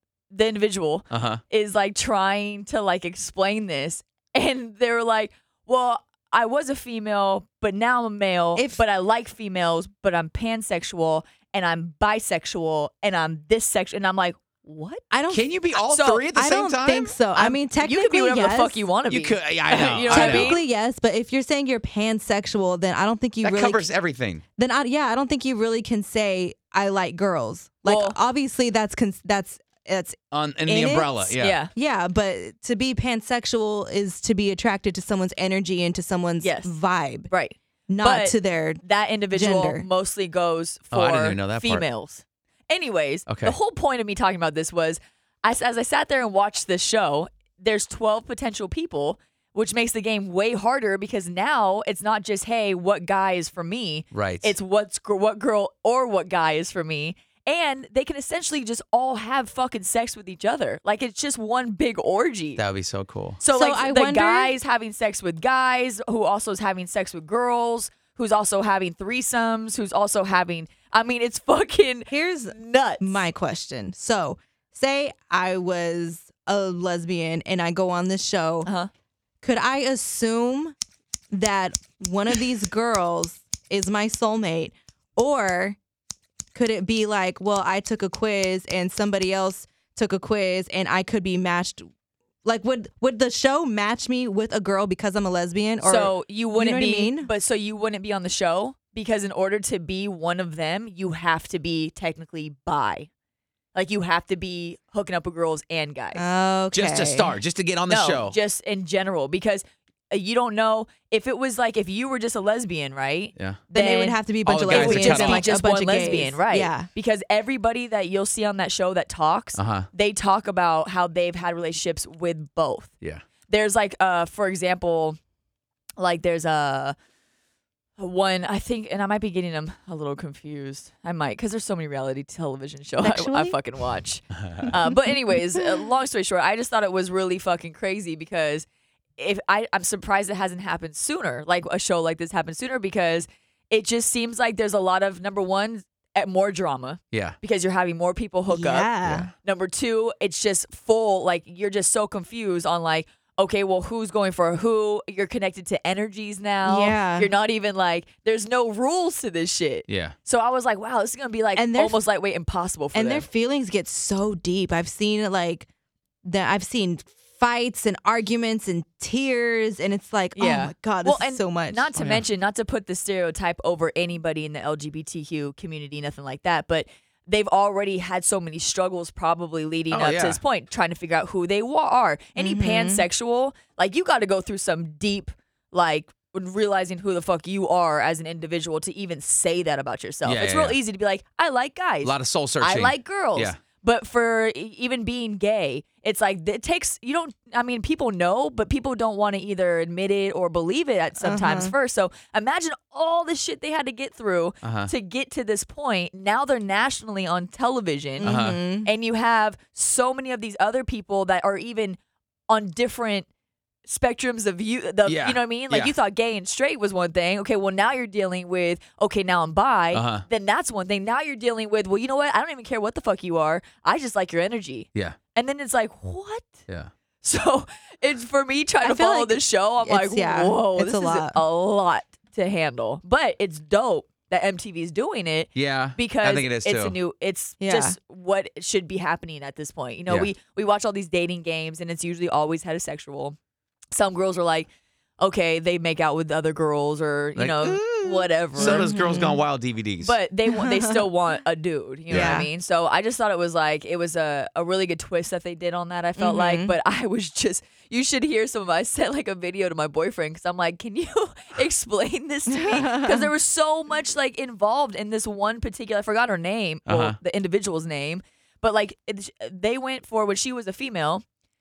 the individual Uh huh. is like trying to like explain this and they're like well i was a female but now i'm a male If- but i like females but i'm pansexual and i'm bisexual and i'm this sexual and i'm like what I don't. Can you be all So, three at the I same don't time? think so. I I'm- mean, you could technically, be whatever yes. the fuck you want to be You could. Yeah, I know. You know what I mean? Technically, yes, but if you're saying you're pansexual, then I don't think you That really covers everything. then I, yeah, I don't think you really can say I like girls. Like Well- obviously that's cons- that's that's On in, In the it? umbrella. Yeah. yeah yeah, but to be pansexual is to be attracted to someone's energy and to someone's Yes. vibe, right not But- to their that individual Gender. mostly goes for Oh, I didn't even know that part. females. Anyways, Okay. the whole point of me talking about this was I, as I sat there and watched this show, there's 12 potential people, which makes the game way harder because now it's not just, hey, what guy is for me. Right. It's what's gr- what girl or what guy is for me. And they can essentially just all have fucking sex with each other. Like it's just one big orgy. That would be so cool. So, So like I the wonder- guys having sex with guys, who also is having sex with girls, who's also having threesomes, who's also having. I mean, it's fucking Here's nuts. my question. So, say I was a lesbian and I go on this show, Uh-huh. could I assume that one of these girls is my soulmate? Or could it be like, well, I took a quiz and somebody else took a quiz and I could be matched? Like, would would the show match me with a girl because I'm a lesbian? Or so you wouldn't know what I be, mean? but so you wouldn't be on the show because in order to be one of them, you have to be technically bi. Like you have to be hooking up with girls and guys. okay, Just to start, just to get Uh, on the no, show. just in general because uh, you don't know if it was like if you were just a lesbian, right? yeah. then, it would have to be a bunch all of the guys are lesbians cut and off. like just a bunch one of gays. lesbian, right? Yeah. Because everybody that you'll see on that show that talks, Uh-huh. they talk about how they've had relationships with both. Yeah. There's like, uh, for example, like there's a one I think, and I might be getting them a little confused. I might because there's so many reality television shows I, I Sexually? fucking watch. uh, but anyways, uh, long story short, I just thought it was really fucking crazy because if I, I'm surprised it hasn't happened sooner. Like a show like this happened sooner because it just seems like there's a lot of number one, eh, more drama Yeah. because you're having more people hook up. Yeah. Number two, it's just full. Like you're just so confused on like, okay, well, who's going for who? You're connected to energies now. Yeah. You're not even like, there's no rules to this shit. Yeah. So I was like, wow, this is gonna be like And they're- almost like wait impossible for and them. their feelings get so deep. I've seen like that. I've seen fights and arguments and tears, and it's like, oh my god, this well, and is so much. Oh, Not to mention, not to put the stereotype over anybody in the LGBTQ community, nothing like that, but they've already had so many struggles probably leading Oh, up yeah. to this point, trying to figure out who they wa- are. Any Mm-hmm. pansexual, like you got to go through some deep, like, when realizing who the fuck you are as an individual to even say that about yourself. Yeah, it's yeah, real yeah. easy to be like, I like guys. A lot of soul searching. I like girls. Yeah. But for e- even being gay, it's like it takes you don't I mean people know, but people don't want to either admit it or believe it at sometimes first. So imagine all the shit they had to get through Uh-huh. to get to this point. Now they're nationally on television Uh-huh. and you have so many of these other people that are even on different spectrums of you the Yeah. you know what I mean? Like Yeah. you thought gay and straight was one thing. Okay, well now you're dealing with okay, now I'm bi. Uh-huh. Then that's one thing. Now you're dealing with well, you know what? I don't even care what the fuck you are. I just like your energy. Yeah. And then it's like, what? Yeah. So it's for me trying I to feel follow like this show. I'm it's- like, yeah, whoa, it's this a is lot. a lot to handle. But it's dope that MTV's doing it Yeah. because I think it is it's too. a new it's Yeah. just what should be happening at this point you know Yeah. we we watch all these dating games and it's usually always heterosexual some girls are like okay they make out with other girls or you Like, know whatever so does Girls Gone Wild DVDs. Mm-hmm. but they want they still want a dude you know what Yeah. i mean so i just thought it was like it was a, a really good twist that they did on that i felt Mm-hmm. like but i was just you should hear some of i sent like a video to my boyfriend because i'm like can you explain this to me because there was so much like involved in this one particular i forgot her name Uh-huh. well, the individual's name but like it, they went for when she was a female